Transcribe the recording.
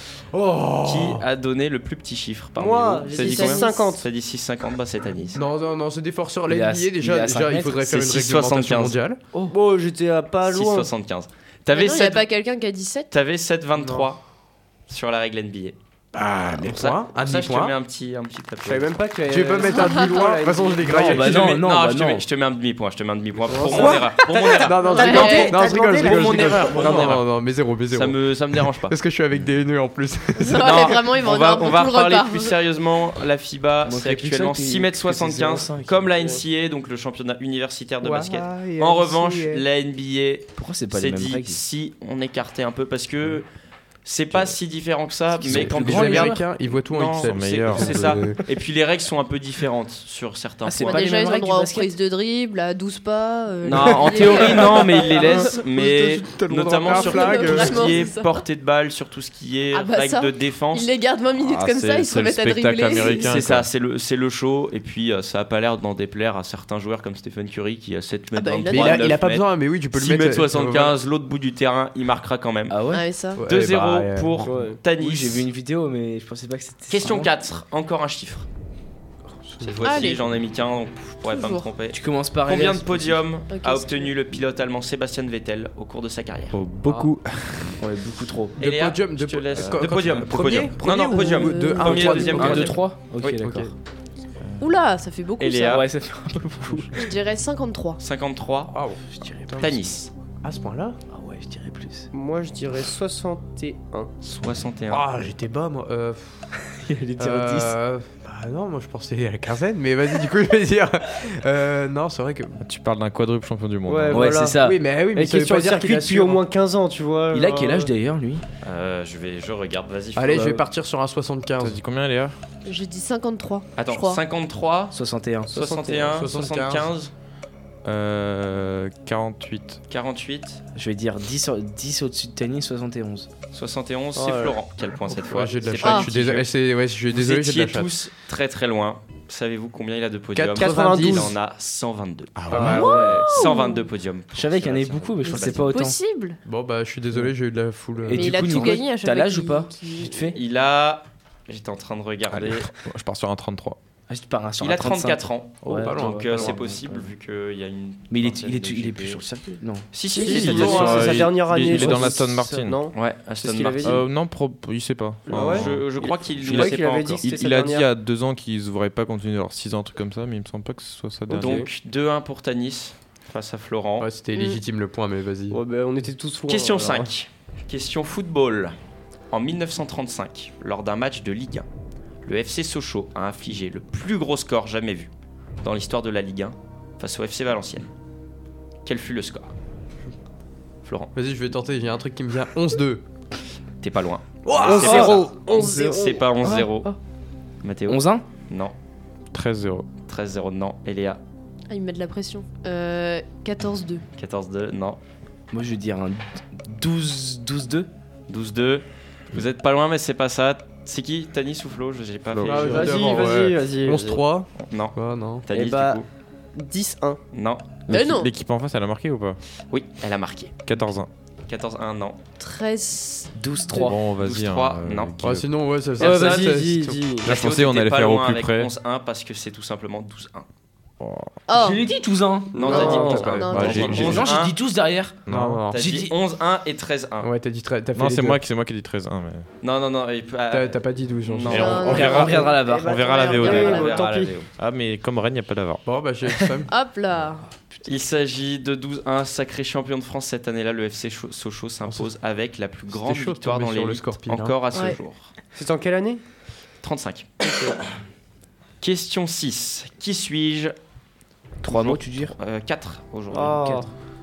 Oh Qui a donné le plus petit chiffre parmi Moi, vous j'ai Ça dit dit combien 6,50. Ça dit 6,50, bah c'est à Nice. Non, non, non, c'est des forceurs. Il est à- L'NBA, il est déjà, à déjà, cinq il faudrait mètres. faire une C'est réglementation 6,75. mondial. Bon, Oh, j'étais à pas loin. 6,75. T'avais T'avais Non, il n'y a sept- pas quelqu'un qui a dit 7 t'avais 7,23 sur la règle NBA. Ah, Pour des ça- points, un pour ça, je te demi-point. mets un petit, un petit Ah, Je savais même pas que. Je vais pas mettre un demi-loin. De toute façon, je les graille. Non, bah Je te non, mets- non, non, bah je, te non. mets, je te mets un demi-point, je te mets un demi-point pour Quoi mon erreur. Pour mon erreur. Non, non, je T'as rigole, demandé- non, t'as je rigole, demandé je la rigole, je raison. rigole. Mon Non, erreur. non, non, mais zéro, mais zéro. Ça me, ça me dérange pas. Parce que je suis avec des nœuds en plus. Non, vraiment, il va On en avoir va, on pour va tout le reparler repas. plus sérieusement. La FIBA, Moi, c'est je fais plus actuellement ça que- 6m75, que comme la 0,5. NCA, donc le championnat universitaire de basket. Why, En NCAA. revanche, la NBA, Pourquoi c'est pas les c'est mêmes dit règles si on écartait un peu parce que C'est pas si différent que ça, Ils mais sont- quand tu les regardes. Américains, ils voient tout Non, en c'est- XL. c'est ça. Euh, Et puis les règles sont un peu différentes sur certains Ah, c'est points. pas les déjà, mêmes ils ont règles droit du aux basket. prises de dribble, à 12 pas. euh, Non, les- en théorie, non, mais ils les laissent. Aux Mais États-Unis, t'as le droit notamment d'avoir sur un flag, tout euh. ce qui C'est est ça. portée de balle, sur tout ce qui est Ah bah règles ça, de défense. Ils les gardent 20 minutes Ah, comme ça, c'est- ils se c'est le remettent à spectacle dribbler. américain. C'est quoi. ça, c'est le, c'est le show. Et puis, euh, ça a pas l'air d'en déplaire à certains joueurs comme Stephen Curry qui a 7 mètres bah, il a- Mais il 23, a, il a 9 pas mètres. besoin, mais oui, tu peux le 6 mettre. euh, mètres 75, l'autre bout du terrain, il marquera quand même. Ah ouais Ah, et ça. Ouais, 2-0 bah, euh, pour ouais. Tanis. Oui, j'ai vu une vidéo, mais je pensais pas que c'était. Question ça. 4, encore un chiffre. Cette fois-ci, Allez. j'en ai mis qu'un, donc je pourrais pas me Toujours. tromper. Tu commences par. Combien LS. de podiums Ok, a c'est- obtenu le pilote allemand Sébastien Vettel au cours de sa carrière Oh, beaucoup. Ouais, beaucoup trop. Et Léa, podium, je de te po- laisse. euh, de podium. de podium. non, non, ou- podium. euh, De un, 1, Premier, deuxième, Un, troisième. deux, trois Ok, Oui, d'accord. Oula, ça fait beaucoup Et ça. Léa, Ouais, ça fait un peu beaucoup. Je dirais 53. Ah, 53. Je dirais pas. Tanis, À ce point-là Ah ouais, je dirais plus. Moi, je dirais 61. 61. Ah, j'étais bas, moi. Euh, Il allait dire euh, Bah non, moi je pensais à la quinzaine, mais vas-y, du coup, je vais dire. Euh, non, c'est vrai que. Ah, Tu parles d'un quadruple champion du monde. bah, hein. Ouais, c'est ça. Oui, mais oui, mais Mais ça veut question pas de dire circuit qu'il depuis au moins 15 ans, tu vois. Il a genre, quel âge euh, d'ailleurs, lui Euh, je vais, je regarde, vas-y. Allez, Flo. je vais partir sur un T'as 75. dit combien, Léa J'ai dit 53. je Attends, crois. 53, 61. 61, 75, 75, Euh. 48. 48, Je vais dire 10, au- 10 au-dessus de Tani, 71. 71. Oh c'est là là. Florent. Quel point cette fois Ouais, Oh, j'ai de la C'est chance. pas Je suis un petit jeu. désolé, c'est- ouais, je suis Vous désolé, j'ai de étiez la chance. tous très très loin. Savez-vous combien il a de podiums 92. Il en a 122. Pas mal. ouais. 122 podiums. Je savais qu'il y en avait beaucoup, mais je Mais pensais c'est pas autant. Possible Bon, bah, je suis désolé, j'ai eu de la foule. euh. Et Mais du il a coup, tout Nico, gagné à chaque t'as fois l'âge ou qu'il- pas qu'il- Vite fait. Il a. J'étais en train de regarder. Bon, je pars sur un 33. Ah, je te pars hein, sur Il un a 34 ans. Oh, Ouais, pas loin. Donc pas euh, loin, c'est pas possible loin. vu qu'il y a une. Mais il est, il est, vingtaine de il est GP. plus sur le circuit. Non. Si, si, Si, si, si, c'est il est toujours, sur- hein, sa il- dernière il- année. il est je dans crois. l'Aston Martin. Non. Ouais, C'est Aston ce qu'il avait Martin. dit. Euh, non, pro- il sait pas. Ah ouais Je, je crois qu'il Je ne crois sait qu'il pas avait encore. dit que Il, c'était il sa a dit il y dernière. a deux ans qu'ils auraient pas continué leur 6 ans, un truc comme ça, mais il me semble pas que ce soit ça dernière. Donc 2-1 pour Tanis face à Florent. Ouais, c'était légitime le point, mais vas-y. Ouais, ben, bah, on était tous loin. Question alors. 5. Question football. En 1935, lors d'un match de Ligue 1, le FC Sochaux a infligé le plus gros score jamais vu dans l'histoire de la Ligue 1 face au FC Valenciennes. Quel fut le score Florent, Vas-y, je vais tenter, il y a un truc qui me vient 11-2. t'es pas loin. Oh, Ah, C'est pas ça. 11-0. C'est pas 11-0. Ah, Mathéo 11 1 Non. 13-0. 13-0, non. Eléa Ah, il met de la pression. Euh, 14-2. 14-2, non. Moi, je vais dire un 12 12 2. 12-2. Vous êtes pas loin, mais c'est pas ça. C'est qui Tanis ou Flo Je- J'ai pas Flo. fait. Ah, Vas-y, D'abord, vas-y, ouais. vas-y. 11-3. Non. Quoi, non Tanis, Eh bah- du coup 10-1. Non. Mais L'équipe- Euh, non L'équipe en face, elle a marqué ou pas Oui, elle a marqué. 14-1. 14-1, non. 13. 12 3. Bon, vas-y. 12-3, euh, non. qui Ouais, veut- sinon, ouais, ça Ouais, ça- vas-y, ça- dis, ça- dis. Je pensais on allait faire au plus près. 11-1 parce que c'est tout simplement 12-1. Oh Je l'ai dit 12 1. Non, Non, t'as dit non, 11-1. non, T'as non, dit non. J'ai- 11 1, j'ai dit 12 derrière. Non, non. T'as J'ai dit dit- 11-1 et 13-1. Ouais, t'as dit tra- t'as fait Non, les c'est deux. moi, qui- c'est moi qui ai dit 13-1. mais- Non, non, non. et- euh, T'as t'as pas dit 12, j'en Non. sais. Et on- Non, on non, verra- non. on regardera la barre. Eh on bah, verra la tant VOD. pis, on ouais, verra tant la pis. VOD. Ah, mais comme Rennes, il n'y a pas d'avoir. Bon, bah, j'ai le seum. Hop là Il s'agit de 12-1, sacré champion de France cette année-là. Le FC Cho- Sochaux s'impose avec la plus grande chaud de victoire tomber dans sur les le Scorpion, hein. encore à ce Ouais. jour. C'est en quelle année 35. Question 6. Qui suis-je 3 mots, tu dis 4 aujourd'hui. Oh. Ah. Quatre.